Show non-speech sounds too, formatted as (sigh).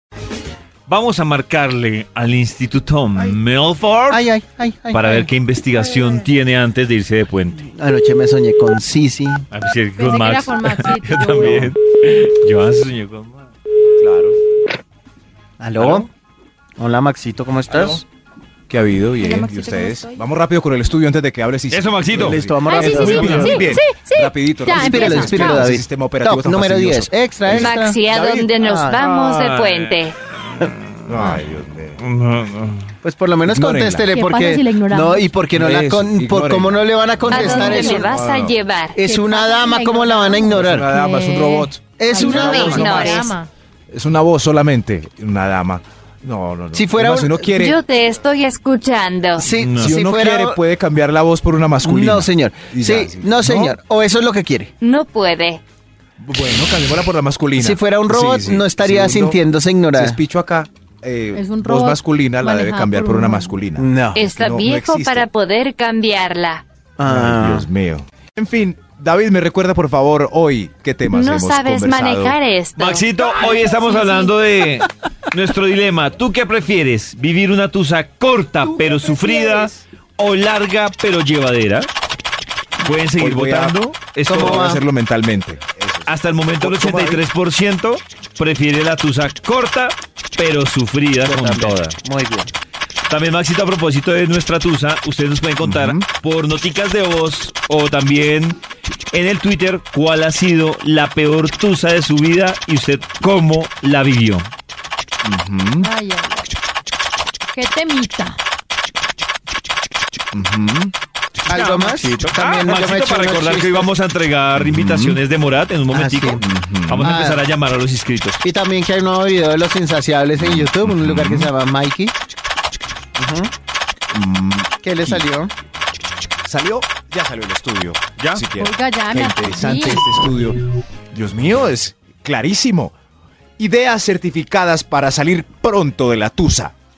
Vamos a marcarle al Instituto Milford Ay, ay, ay, ay. para ay. ver qué investigación tiene antes de irse de puente. Anoche me soñé con Sisi. A ver si es Pensé con que era Max. con Max, sí, (laughs) Yo yo- también. Yo antes soñé con Max. Claro. ¿Aló? ¿Aló? Hola, Maxito, ¿cómo estás? ¿Qué ha habido? Bien, Maxito, ¿y ¿cómo ustedes? estoy? Vamos rápido con el estudio antes de que hables. Sisi. Eso, Maxito. Listo, vamos Ah, sí, rápido. sí, sí, rápido. sí, Bien. sí, sí. Rapidito, Ya, rapidito. Inspíralo, empieza. inspíralo, Chao. David. Sistema operativo Top tan número fastidioso. 10. Extra, ¿eh? extra. Maxi, ¿a David. dónde nos Ah, vamos Ay. de puente? Ay, Dios mío. No, no. Pues por lo menos Ignórenla. contéstele ¿Qué porque pasa si la ignoramos? no y porque no la Eso, con, por- ignórenla. como no le van a ¿A contestar dónde eso. me vas a No. llevar? Es ¿Qué una pasa si la dama, ¿cómo la van a Es una ignorar? dama, es un ¿Qué? robot. Es Ay, una no me dama. ignores. Es una voz solamente. Una dama. No, no, no. Si fuera Además, un- si uno quiere, Yo te estoy escuchando. Sí, No. si si uno fuera- quiere, puede cambiar la voz por una masculina. No, señor. Y ya, Sí, no, señor. O eso es lo que quiere. No puede. Bueno, cambiémosla por la masculina. Si fuera un robot, Sí, sí. no estaría Si uno- sintiéndose ignorada. Si es picho acá, eh, Es un voz robot masculina la debe manejado cambiar por por un una humano. masculina. Ah, No. Está no viejo existe. para poder cambiarla. Ah. Ay, Dios mío. En fin, David, me recuerda por favor hoy qué temas No hemos sabes conversado? manejar esto. Maxito, hoy estamos hablando de nuestro dilema. ¿Tú qué prefieres? ¿Vivir una tusa corta pero sufrida o larga pero llevadera? Pueden seguir Hoy voy a- votando. Esto ¿Cómo va- hacerlo mentalmente? Eso sí. Hasta el momento el ¿Cómo va? 83% prefiere la tusa corta, pero sufrida con toda. Muy bien. También, Maxito, a propósito de nuestra tusa, ustedes nos pueden contar por noticas de voz o también en el Twitter cuál ha sido la peor tusa de su vida y usted cómo la vivió. Ay, ay, ay. Qué temita. ¿Algo más? Ah, También Maxito, yo me he hecho para unos recordar que hoy chistes. vamos a entregar invitaciones de Morat en un momentico. Ah, sí. Vamos a Ah. empezar a llamar a los inscritos. Y también que hay un nuevo video de Los Insaciables en YouTube, un lugar que se llama Mikey. Ujú. ¿Qué le salió? ¿Salió? Ya salió el estudio. ¿Ya? Si quieren. Oiga, ya Qué me interesante aturdí. este estudio. Dios mío, es clarísimo. Ideas certificadas para salir pronto de la tusa.